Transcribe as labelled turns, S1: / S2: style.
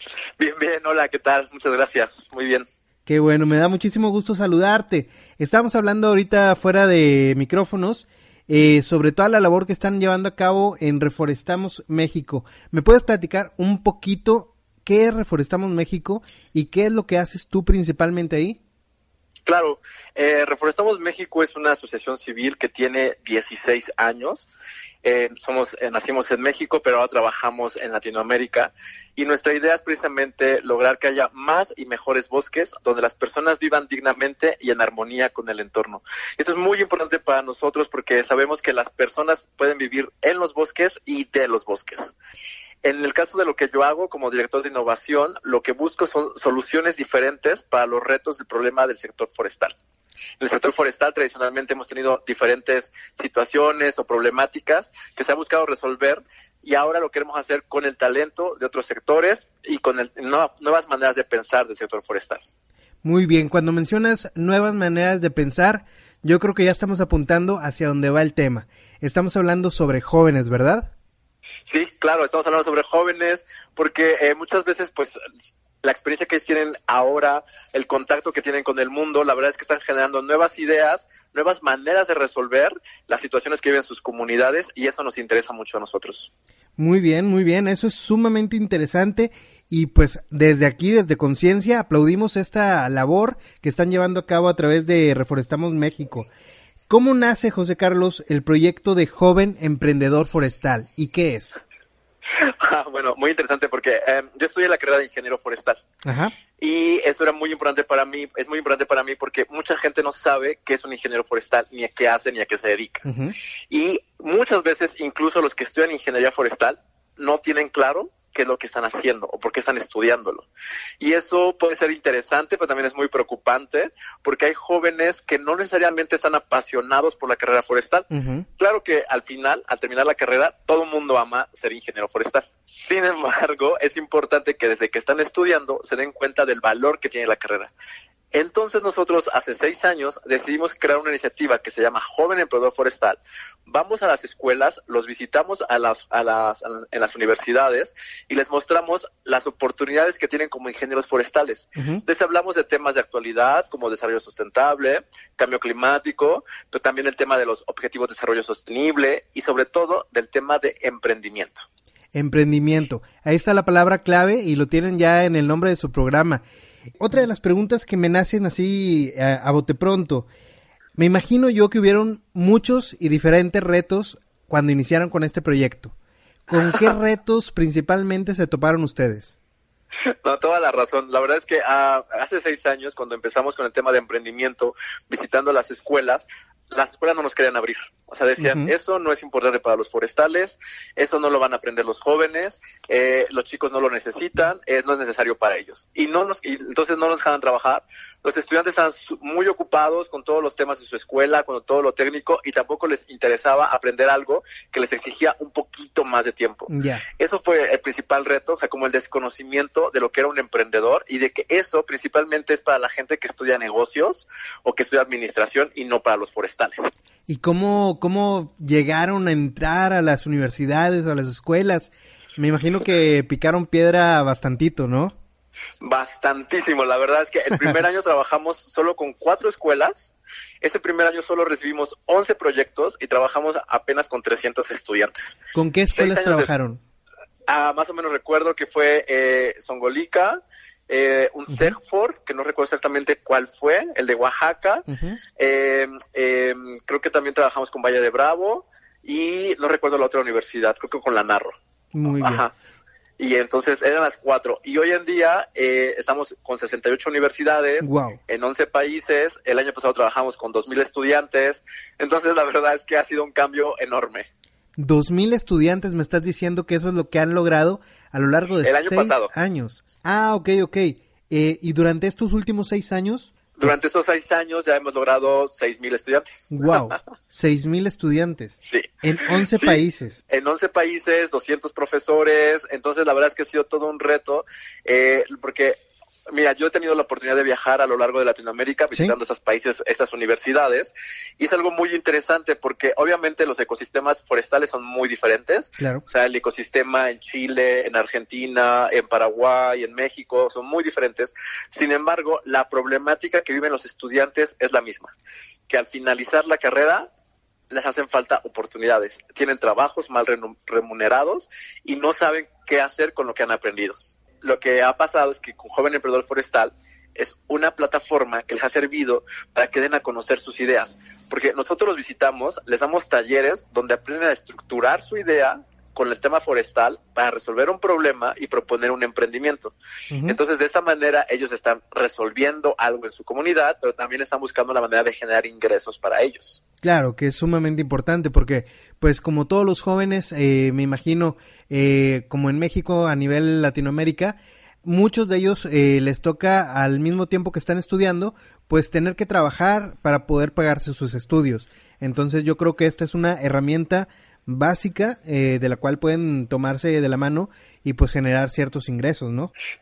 S1: Bien, bien, hola, ¿qué tal? Muchas gracias, muy bien.
S2: Qué bueno, me da muchísimo gusto saludarte. Estamos hablando ahorita fuera de micrófonos eh, sobre toda la labor que están llevando a cabo en Reforestamos México. ¿Me puedes platicar un poquito qué es Reforestamos México y qué es lo que haces tú principalmente ahí?
S1: Claro, eh, Reforestamos México es una asociación civil que tiene 16 años. Eh, somos, eh, nacimos en México, pero ahora trabajamos en Latinoamérica. Y nuestra idea es precisamente lograr que haya más y mejores bosques donde las personas vivan dignamente y en armonía con el entorno. Esto es muy importante para nosotros porque sabemos que las personas pueden vivir en los bosques y de los bosques. En el caso de lo que yo hago como director de innovación, lo que busco son soluciones diferentes para los retos del problema del sector forestal. En el sector forestal tradicionalmente hemos tenido diferentes situaciones o problemáticas que se ha buscado resolver y ahora lo queremos hacer con el talento de otros sectores y con el, nuevas maneras de pensar del sector forestal.
S2: Muy bien, cuando mencionas nuevas maneras de pensar, yo creo que ya estamos apuntando hacia dónde va el tema. Estamos hablando sobre jóvenes, ¿verdad?
S1: Sí, claro, estamos hablando sobre jóvenes, porque eh, muchas veces, pues, la experiencia que tienen ahora, el contacto que tienen con el mundo, la verdad es que están generando nuevas ideas, nuevas maneras de resolver las situaciones que viven sus comunidades y eso nos interesa mucho a nosotros.
S2: Muy bien, muy bien, eso es sumamente interesante y pues desde aquí, desde Conciencia, aplaudimos esta labor que están llevando a cabo a través de Reforestamos México. ¿Cómo nace, José Carlos, el proyecto de Joven Emprendedor Forestal y qué es?
S1: Ah, bueno, muy interesante porque em, yo estudié la carrera de ingeniero forestal. Ajá. Y eso era muy importante para mí, es muy importante para mí porque mucha gente no sabe qué es un ingeniero forestal, ni a qué hace, ni a qué se dedica. Y muchas veces, incluso los que estudian ingeniería forestal, no tienen claro qué es lo que están haciendo o por qué están estudiándolo. Y eso puede ser interesante, pero también es muy preocupante porque hay jóvenes que no necesariamente están apasionados por la carrera forestal. Claro que al final, al terminar la carrera, todo el mundo ama ser ingeniero forestal. Sin embargo, es importante que desde que están estudiando se den cuenta del valor que tiene la carrera. Entonces nosotros hace seis años decidimos crear una iniciativa que se llama Joven Emprendedor Forestal. Vamos a las escuelas, los visitamos a las, a las, en las universidades y les mostramos las oportunidades que tienen como ingenieros forestales. Les hablamos de temas de actualidad como desarrollo sustentable, cambio climático, pero también el tema de los objetivos de desarrollo sostenible y sobre todo del tema de emprendimiento.
S2: Emprendimiento. Ahí está la palabra clave y lo tienen ya en el nombre de su programa. Otra de las preguntas que me nacen así a, bote pronto, me imagino yo que hubieron muchos y diferentes retos cuando iniciaron con este proyecto. ¿Con qué retos principalmente se toparon ustedes?
S1: No, toda la razón. La verdad es que ah, hace seis años, cuando empezamos con el tema de emprendimiento, visitando las escuelas, las escuelas no nos querían abrir. O sea, decían, eso no es importante para los forestales, eso no lo van a aprender los jóvenes, eh, los chicos no lo necesitan, eh, no es necesario para ellos. Y no nos, y entonces no nos dejaban trabajar. Los estudiantes estaban muy ocupados con todos los temas de su escuela, con todo lo técnico, y tampoco les interesaba aprender algo que les exigía un poquito más de tiempo. Eso fue el principal reto, o sea, como el desconocimiento de lo que era un emprendedor y de que eso principalmente es para la gente que estudia negocios o que estudia administración y no para los forestales.
S2: ¿Y cómo, cómo llegaron a entrar a las universidades, a las escuelas? Me imagino que picaron piedra bastantito, ¿no?
S1: Bastantísimo. La verdad es que el primer año trabajamos solo con cuatro escuelas. Ese primer año solo recibimos 11 proyectos y trabajamos apenas con 300 estudiantes.
S2: ¿Con qué escuelas trabajaron?
S1: Ah, más o menos recuerdo que fue eh, Songolica, eh, un uh que no recuerdo exactamente cuál fue, el de Oaxaca. Em, creo que también trabajamos con Valle de Bravo y no recuerdo la otra universidad, creo que con la Narro.
S2: Muy bien. Ajá.
S1: Y entonces eran las cuatro. Y hoy en día eh, estamos con 68 universidades en 11 países. El año pasado trabajamos con 2.000 estudiantes. Entonces la verdad es que ha sido un cambio enorme.
S2: 2.000 estudiantes, me estás diciendo que eso es lo que han logrado a lo largo de
S1: el año
S2: seis
S1: pasado.
S2: años. Ah, ok, ok. Eh, ¿Y durante estos últimos seis años?
S1: Durante estos seis años ya hemos logrado seis mil estudiantes.
S2: Wow, seis mil estudiantes.
S1: Sí.
S2: En 11 países.
S1: En 11 países, 200 profesores. Entonces, la verdad es que ha sido todo un reto, eh, porque Mira, yo he tenido la oportunidad de viajar a lo largo de Latinoamérica visitando esos países, esas universidades, y es algo muy interesante porque obviamente los ecosistemas forestales son muy diferentes.
S2: Claro.
S1: O sea, el ecosistema en Chile, en Argentina, en Paraguay, en México, son muy diferentes. Sin embargo, la problemática que viven los estudiantes es la misma, que al finalizar la carrera les hacen falta oportunidades, tienen trabajos mal remunerados y no saben qué hacer con lo que han aprendido lo que ha pasado es que con Joven Emprendedor Forestal es una plataforma que les ha servido para que den a conocer sus ideas. Porque nosotros los visitamos, les damos talleres donde aprenden a estructurar su idea con el tema forestal para resolver un problema y proponer un emprendimiento. Entonces, de esta manera, ellos están resolviendo algo en su comunidad, pero también están buscando la manera de generar ingresos para ellos.
S2: Claro, que es sumamente importante porque, pues, como todos los jóvenes, eh, me imagino, eh, como en México, a nivel Latinoamérica, muchos de ellos eh, les toca al mismo tiempo que están estudiando, pues tener que trabajar para poder pagarse sus estudios. Entonces yo creo que esta es una herramienta básica eh, de la cual pueden tomarse de la mano y pues generar ciertos ingresos, ¿no?